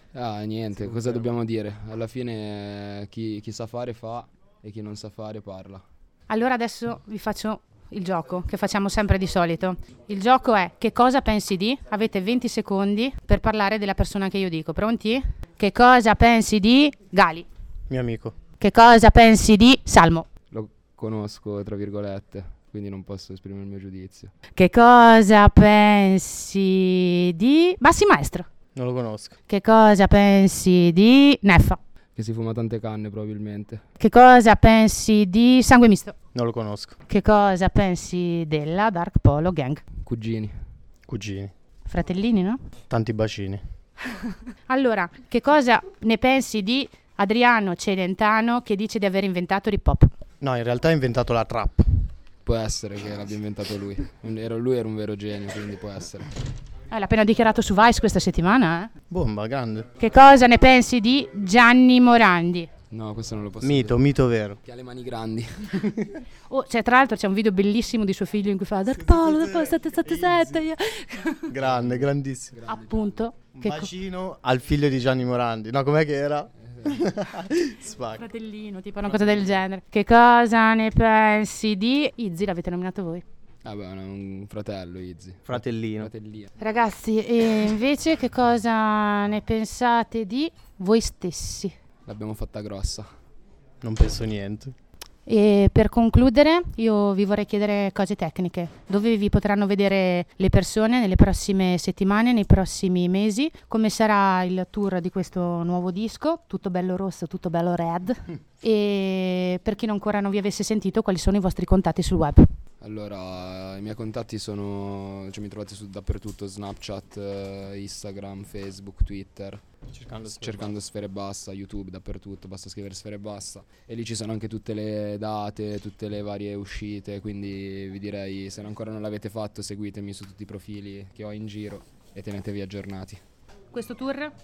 Ah, niente, cosa dobbiamo dire? Alla fine eh, chi, chi sa fare fa e chi non sa fare parla. Allora adesso vi faccio il gioco che facciamo sempre di solito. Il gioco è che cosa pensi di? Avete 20 secondi per parlare della persona che io dico. Pronti? Che cosa pensi di Gali? Mio amico. Che cosa pensi di Salmo? Lo conosco, tra virgolette, quindi non posso esprimere il mio giudizio. Che cosa pensi di Bassi Maestro? Non lo conosco. Che cosa pensi di Neffa? Che si fuma tante canne probabilmente. Che cosa pensi di Sangue Misto? Non lo conosco. Che cosa pensi della Dark Polo Gang? Cugini, Cugini. Fratellini, no? Tanti bacini. Allora, che cosa ne pensi di Adriano Celentano che dice di aver inventato l'hip hop? No, in realtà ha inventato la trap. può essere che l'abbia inventato lui. Un- era- lui era un vero genio, quindi può essere. Eh, l'ha appena dichiarato su Vice questa settimana, eh? Bomba, grande. Che cosa ne pensi di Gianni Morandi? No, questo non lo posso dire. Mito, mito vero. Che ha le mani grandi. Oh, cioè, tra l'altro c'è un video bellissimo di suo figlio in cui fa Dark Polo, Dark Polo 777, io-". Grande, grandissimo. appunto. Un Che co- bacino al figlio di Gianni Morandi. No, com'è che era? Spacca. fratellino, tipo una cosa del genere. Che cosa ne pensi di Izzy? L'avete nominato voi. Ah beh, un fratello, Izzy. Fratellino. Fratellino. Ragazzi, e invece che cosa ne pensate di voi stessi? L'abbiamo fatta grossa. Non penso niente. E per concludere, io vi vorrei chiedere cose tecniche. Dove vi potranno vedere le persone nelle prossime settimane, nei prossimi mesi? Come sarà il tour di questo nuovo disco? Tutto bello rosso, tutto bello red. E per chi non ancora non vi avesse sentito, quali sono i vostri contatti sul web? Allora, i miei contatti sono. cioè mi trovate su dappertutto: Snapchat, eh, Instagram, Facebook, Twitter. Cercando cercando Sfere Bassa, YouTube, dappertutto, basta scrivere Sfere Bassa. E lì ci sono anche tutte le date, tutte le varie uscite. Quindi vi direi: se ancora non l'avete fatto, seguitemi su tutti i profili che ho in giro e tenetevi aggiornati. Questo tour?